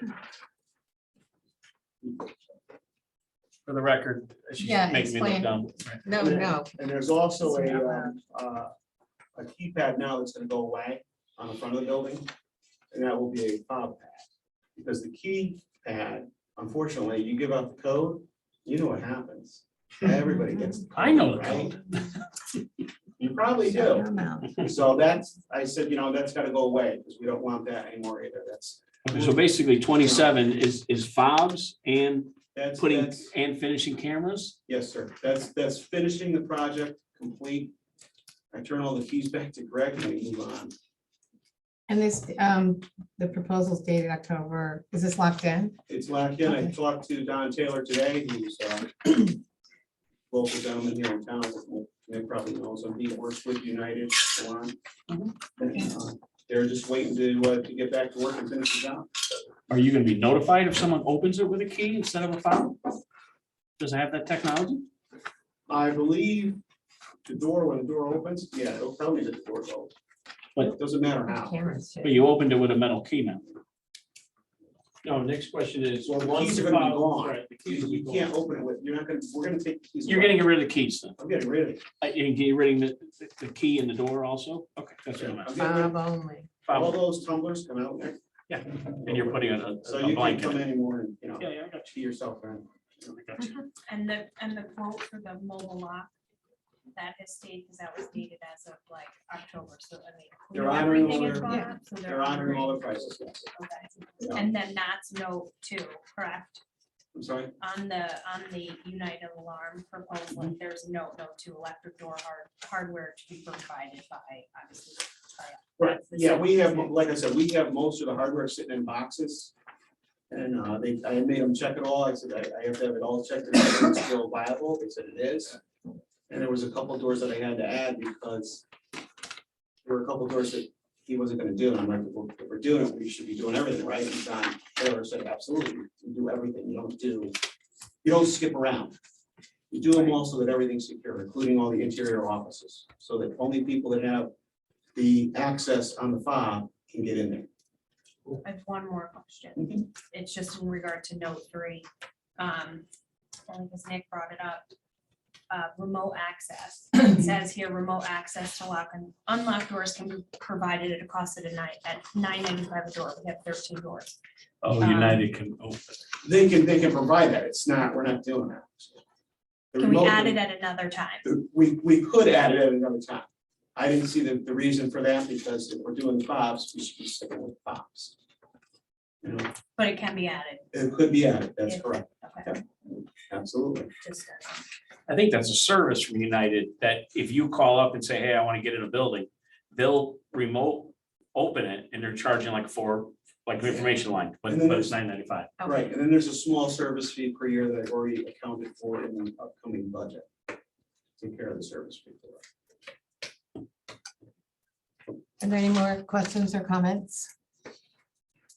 For the record, she's Yeah, making me explain. look dumb. No, Yeah. no, And there's also It's a, not um, uh, a keypad now that's gonna go away on the front of the building. And that will be a fob pad. Because the keypad, unfortunately, you give out the code, you know what happens. Everybody gets. the I know the right? code. You probably do. So that's, I said, you know, that's gotta go away because we don't want that anymore either. That's, Okay, So basically twenty-seven is, is fobs and that's. putting, that's- and finishing cameras? Yes, sir. That's, that's finishing the project complete. I turn all the keys back to Greg and we move on. and this, um, the proposal's dated October, is this locked in? It's locked in. I Okay. talked to Don Taylor today, who's uh local gentleman here in town. They probably knows him. He works with United Salon. Mm-hmm. And, uh, They're just waiting to, uh, to get back to work and finish the job. Are you gonna be notified if someone opens it with a key instead of a fob? Does it have that technology? I believe the door, when the door opens, yeah, it'll tell me that the door's open. But- It Doesn't matter how. Cameras. too. But you opened it with a metal key now. No, next question is. Well, the keys are gonna be gone. You can't open it with, you're not gonna, we're gonna take. the keys You're away. getting rid of the keys then. I'm getting rid of it. Uh, You're getting rid of the, the key in the door also? Okay, that's what I'm I'm asking. getting rid of- Bob only. All those tumblers come out there, And you're putting on a- so a you can't come blanket. anymore and, you know, Yeah, yeah, I got to yourself, man. you. I got you. And the, and the quote for the mobile lock, that has stayed, because that was dated as of like October, so I mean. we They're know honoring everything all has their- gone Yeah. up, so They're honoring all the prices. yes. Okay. And then that's note two, correct? I'm sorry, On the, on the United Alarm proposal, there's note, note two, electric door hard, hardware to be provided by, obviously. right, the yeah, we have, second. like I said, we have most of the hardware sitting in boxes. And uh, they, I made them check it all, I said, I, I have to have it all checked, and if it's still viable, they said it is. And there was a couple doors that I had to add because there were a couple doors that he wasn't gonna do, and I'm like, well, if we're doing it, we should be doing everything, right? And John Taylor said, absolutely, you do everything, you don't do, you don't skip around. You do them all so that everything's secure, including all the interior offices, so that only people that have the access on the fob can get in there. I have one more question. Mhm. It's just in regard to note three. Um, only because Nick brought it up. Uh, remote access. It says here, remote access to lock and unlock doors can be provided at a cost of a night at nine ninety-five a door. We have thirteen doors. Oh, Um, United can open. They can, they can provide that, it's not, we're not doing that. The Can we remote- add it at another time? the- We, we could add it at another time. I didn't see the, the reason for that, because if we're doing fobs, we should be sticking with fobs. You know, But it can be added, it could be added, that's Yeah. correct, okay, absolutely. just. uh, I think that's a service from United that if you call up and say, hey, I want to get in a building, they'll remote open it and they're charging like four, like an information line, but but it's nine ninety-five. okay. Right, and then there's a small service fee per year that I've already accounted for in the upcoming budget. Take care of the service fee. for it. Are there any more questions or comments? You